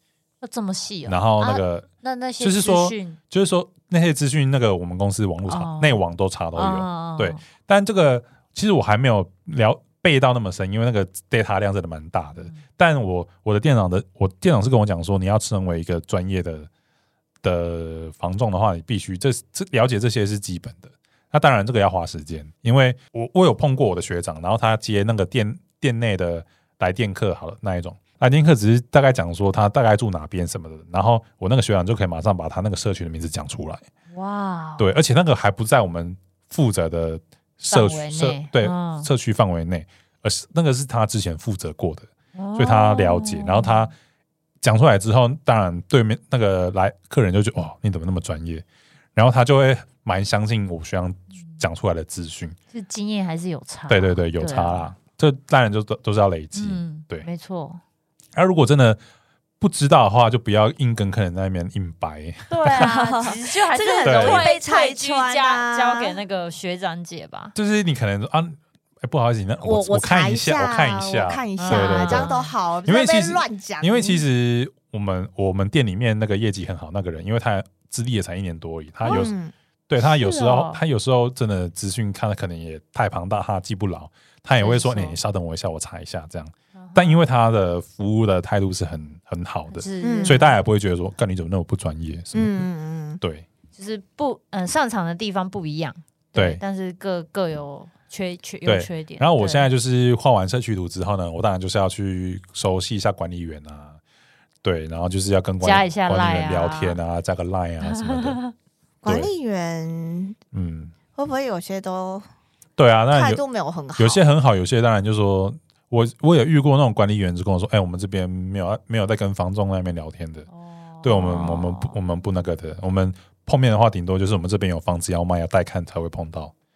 要这么细哦。然后那啊个那那些就是说资讯就是说那些资讯，那个我们公司网络查哦内网都查都有。哦对但这个其实我还没有了背到那么深，因为那个 data 量真的蛮大的。但我我的店长的我店长是跟我讲说，你要成为一个专业的的房仲的话，你必须这这了解这些是基本的。那当然这个要花时间，因为我我有碰过我的学长，然后他接那个店店内的来电客，好了那一种。来电客只是大概讲说他大概住哪边什么的，然后我那个学长就可以马上把他那个社区的名字讲出来。哇，哦对，而且那个还不在我们负责的社范围区社内对、嗯社区范围内，而是那个是他之前负责过的，哦，所以他了解。然后他讲出来之后，当然对面那个来客人就觉得哇，你怎么那么专业？然后他就会蛮相信我学长讲出来的资讯。这经验还是有差，对对对，有差嗯啊啦，这当然就都都是要累积。嗯，对没错，那、如果真的不知道的话，就不要硬跟客人在那边硬掰。对 啊，其实就还这个是很容易容易被拆退居穿啊交交给那个学长姐吧。就是你可能说啊，哎不好意思，那我我查看一一下，我看一下，我看一下，对对对这样都好，因为其实不要被乱啊讲，因为其实我们我们店里面那个业绩很好那个人，因为他资历也才一年多而已，他有、嗯对他有时候、哦他有时候真的资讯看的可能也太庞大，他记不牢，他也会说哎没你、错你稍等我一下，我查一下这样。嗯但因为他的服务的态度是很很好的，是，嗯所以大家也不会觉得说，干你怎么那么不专业什么的。嗯嗯对就是不嗯、上场的地方不一样，对。但是各各有缺缺有对缺点。然后我对现在就是画完社区图之后呢，我当然就是要去熟悉一下管理员啊，对，然后就是要跟管加一下管理 Line 员啊聊天啊，加个 line 啊什么 的，管理员嗯，会不会有些都对啊，那态有度没有很好？有些很好，有些当然就说我我也遇过那种管理员就跟我说，哎、我们这边没有没有在跟房仲那边聊天的，哦对我们我们不我们不那个的，我们碰面的话，顶多就是我们这边有房子要卖啊要带看才会碰到，